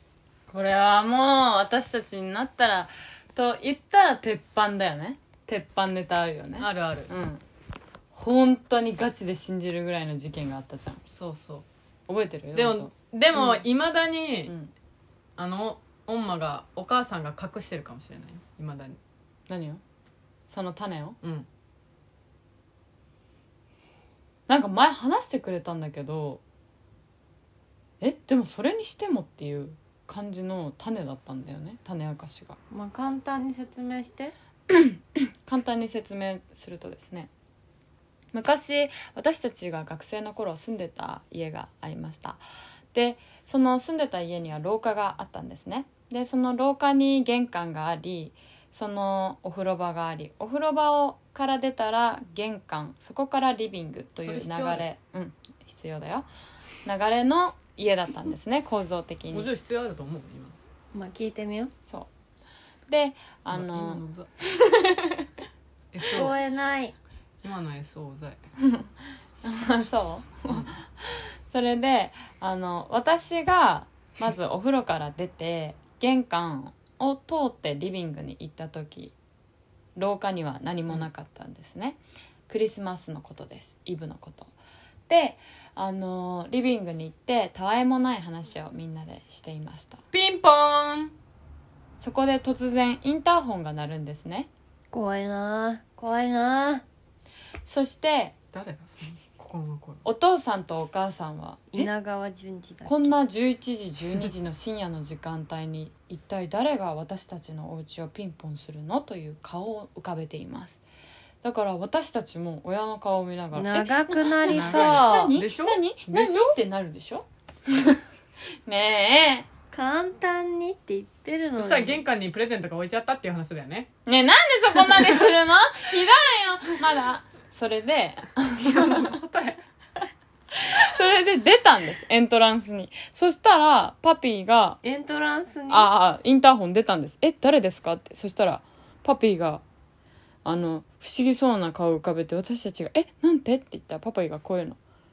これはもう私たちになったらと言ったら鉄板だよね鉄板ネタあるよねるあるうん本当にガチで信じるぐらいの事件があったじゃんそうそ覚えてるうでよもでもうんいま、未だに、うん、あのおんまがお母さんが隠してるかもしれないいまだに何をその種をうんなんか前話してくれたんだけどえでもそれにしてもっていう感じの種だったんだよね種明かしがまあ簡単に説明して簡単に説明するとですね昔私たちが学生の頃住んでた家がありましたでその住んでた家には廊下があったんですねでその廊下に玄関がありそのお風呂場がありお風呂場をから出たら玄関そこからリビングという流それ必要だれうん必要だよ流れの家だったんですね構造的もちにろん必要あると思う今まあ聞いて みようそうであ今のの ざ聞 SO こえない今の SO 罪 そううんそれであの私がまずお風呂から出て玄関を通ってリビングに行った時廊下には何もなかったんですね、クリスマスのことですイブのことであのリビングに行ってたわいもない話をみんなでしていましたピンポーンそこで突然インターホンが鳴るんですね怖いなあ怖いなあそして誰が その心の声お父さんとお母さんはえ稲川淳二だこんな11時12時の深夜の時間帯に一体誰が私たちのお家をピンポンするのという顔を浮かべていますだから私たちも親の顔を見ながら「え長くな りそう長何でしょ何何でしってなるでしょ ね簡単にって言ってるそのにしたら玄関にプレゼントが置いてあったっていう話だよねえねえなんでそこまでするのひどいよまだそれ で答えそれで出たんですエントランスにそしたらパピーがエントランスにああインターホン出たんです「え誰ですか?」ってそしたらパピーがあの不思議そうな顔を浮かべて私たちが「えなんて?」って言ったらパパイがこういうの